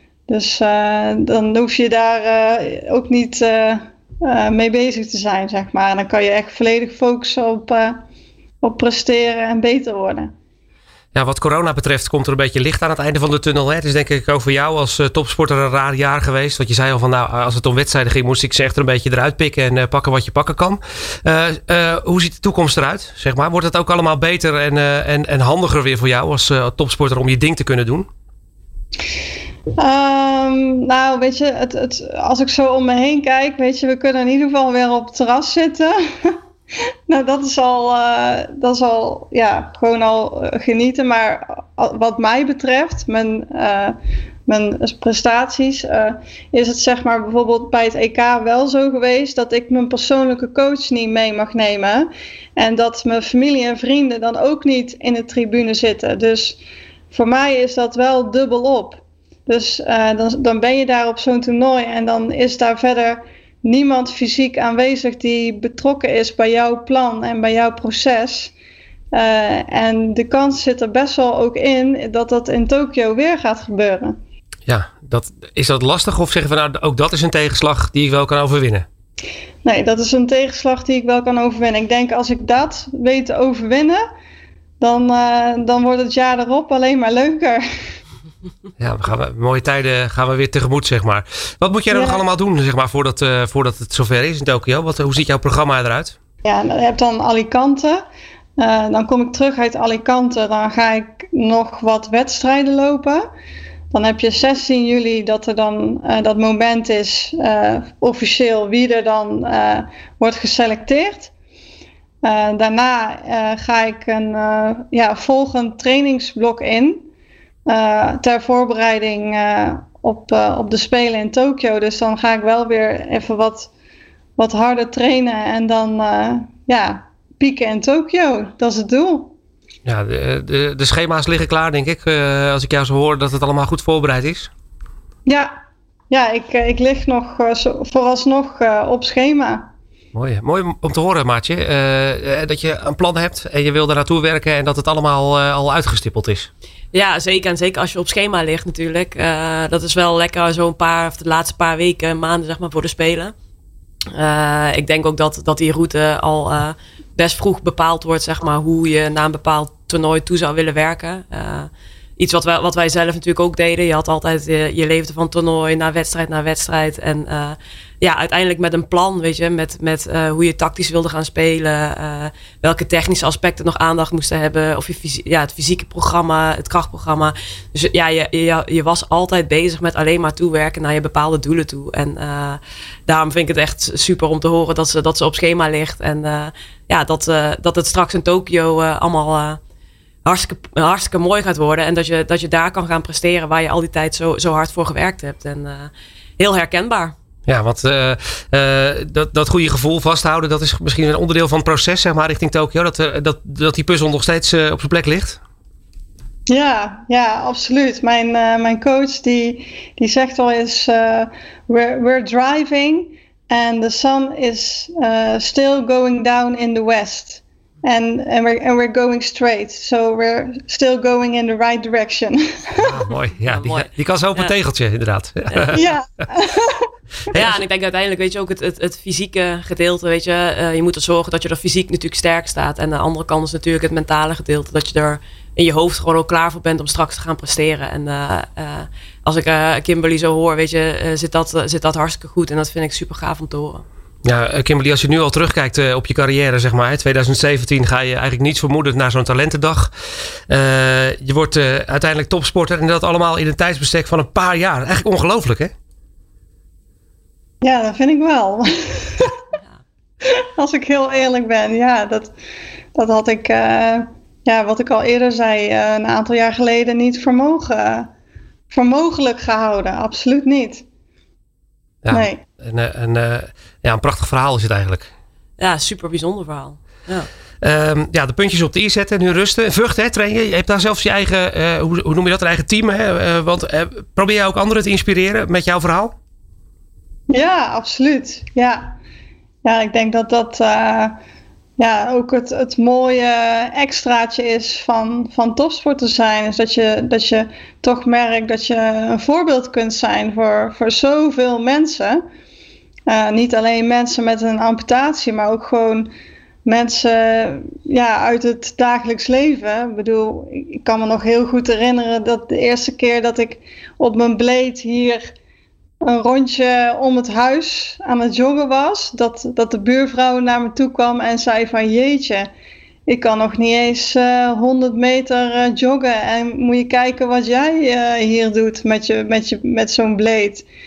Dus dan hoef je daar ook niet mee bezig te zijn, zeg maar. En dan kan je echt volledig focussen op, op presteren en beter worden. Ja, wat corona betreft komt er een beetje licht aan het einde van de tunnel. Hè? Het is denk ik ook voor jou als uh, topsporter een raar jaar geweest. Want je zei al van nou, als het om wedstrijden ging, moest ik ze echt een beetje eruit pikken en uh, pakken wat je pakken kan. Hoe ziet de toekomst eruit? Zeg maar? Wordt het ook allemaal beter en, en, en handiger weer voor jou als topsporter om je ding te kunnen doen? Um, nou, weet je, het, het, als ik zo om me heen kijk, weet je, we kunnen in ieder geval weer op het terras zitten. nou, dat is al, uh, dat is al ja, gewoon al uh, genieten. Maar wat mij betreft, mijn, mijn prestaties, is het zeg maar bijvoorbeeld bij het EK wel zo geweest dat ik mijn persoonlijke coach niet mee mag nemen. En dat mijn familie en vrienden dan ook niet in de tribune zitten. Dus voor mij is dat wel dubbel op. Dus dan, dan ben je daar op zo'n toernooi en dan is daar verder niemand fysiek aanwezig die betrokken is bij jouw plan en bij jouw proces. Uh, en de kans zit er best wel ook in dat dat in Tokio weer gaat gebeuren. Ja, dat, is dat lastig of zeggen we nou ook dat is een tegenslag die ik wel kan overwinnen? Nee, dat is een tegenslag die ik wel kan overwinnen. Ik denk als ik dat weet te overwinnen, dan, uh, dan wordt het jaar erop alleen maar leuker. Ja, we gaan, mooie tijden gaan we weer tegemoet, zeg maar. Wat moet jij dan nog allemaal doen, zeg maar, voordat, uh, voordat het zover is in Tokio? Wat, hoe ziet jouw programma eruit? Ja, nou, je hebt dan Alicante. Uh, dan kom ik terug uit Alicante. Dan ga ik nog wat wedstrijden lopen. Dan heb je 16 juli dat er dan uh, dat moment is, officieel, wie er dan wordt geselecteerd. daarna ga ik een ja, volgend trainingsblok in. Uh, ter voorbereiding uh, op, uh, op de Spelen in Tokio. Dus dan ga ik wel weer even wat, wat harder trainen en dan ja, pieken in Tokio. Dat is het doel. Ja, de, de, de schema's liggen klaar, denk ik. als ik jou zo hoor dat het allemaal goed voorbereid is. Ja, ja ik, ik lig nog vooralsnog op schema. Mooi, mooi om te horen, Maatje. dat je een plan hebt en je wil daar naartoe werken en dat het allemaal al uitgestippeld is. Ja, zeker. En zeker als je op schema ligt natuurlijk. Uh, dat is wel lekker zo'n paar, of de laatste paar weken, maanden zeg maar, voor de Spelen. Uh, ik denk ook dat, dat die route al uh, best vroeg bepaald wordt, zeg maar, hoe je naar een bepaald toernooi toe zou willen werken. Iets wat wij, wat wij zelf natuurlijk ook deden. Je had altijd, je leefde van toernooi naar wedstrijd naar wedstrijd. En ja, uiteindelijk met een plan, weet je, met, met uh, hoe je tactisch wilde gaan spelen, welke technische aspecten nog aandacht moesten hebben, of je ja, het fysieke programma, het krachtprogramma. Dus ja, je, je, je was altijd bezig met alleen maar toewerken naar je bepaalde doelen toe. En daarom vind ik het echt super om te horen dat ze, dat ze op schema ligt en ja, dat, dat het straks in Tokio allemaal hartstikke, hartstikke mooi gaat worden. En dat je, dat je daar kan gaan presteren waar je al die tijd zo, zo hard voor gewerkt hebt. En heel herkenbaar. Ja, want uh, uh, dat, dat goede gevoel vasthouden, dat is misschien een onderdeel van het proces, zeg maar, richting Tokio. Dat, uh, dat, dat die puzzel nog steeds op zijn plek ligt. Ja, ja, absoluut. Mijn, mijn coach die, die zegt wel eens: we're, we're driving and the sun is still going down in the west. And, and, we're, and we're going straight. So we're still going in the right direction. Ah, mooi. Ja, die, die kan zo op een ja. tegeltje, inderdaad. Ja. ja, en ik denk uiteindelijk, weet je, ook het, het, het fysieke gedeelte, weet je. Uh, je moet er zorgen dat je er fysiek natuurlijk sterk staat. En de andere kant is natuurlijk het mentale gedeelte. Dat je er in je hoofd gewoon ook klaar voor bent om straks te gaan presteren. En uh, uh, als ik Kimberly zo hoor, weet je, zit, dat, zit dat hartstikke goed. En dat vind ik super gaaf om te horen. Ja, Kimberly, als je nu al terugkijkt uh, op je carrière, zeg maar. In 2017 ga je eigenlijk niets vermoedend naar zo'n talentendag. Uh, je wordt uh, uiteindelijk topsporter en dat allemaal in een tijdsbestek van een paar jaar. Eigenlijk ongelooflijk, hè? Ja, dat vind ik wel. als ik heel eerlijk ben, ja, dat, dat had ik, ja, wat ik al eerder zei, een aantal jaar geleden niet voor, mogen, voor mogelijk gehouden. Absoluut niet. Ja, nee. En, en ja, een prachtig verhaal is het eigenlijk. Ja, super bijzonder verhaal. Ja. Um, ja, de puntjes op de i zetten, nu rusten. Vucht, hè, trainen. Je hebt daar zelfs je eigen, uh, hoe, hoe, noem je dat, een eigen team. Hè? Uh, want uh, probeer jij ook anderen te inspireren met jouw verhaal? Ja, absoluut. Ja, ja ik denk dat dat ja, ook het, het mooie extraatje is van, van topsport te zijn. Is dat je, dat je toch merkt dat je een voorbeeld kunt zijn voor, voor zoveel mensen. Uh, niet alleen mensen met een amputatie, maar ook gewoon mensen ja, uit het dagelijks leven. Ik bedoel, ik kan me nog heel goed herinneren dat de eerste keer dat ik op mijn bleed hier een rondje om het huis aan het joggen was, dat, dat de buurvrouw naar me toe kwam en zei van jeetje, ik kan nog niet eens uh, eh, 100 meter uh, joggen en moet je kijken wat jij uh, hier doet met, je, met, je, met zo'n bleed.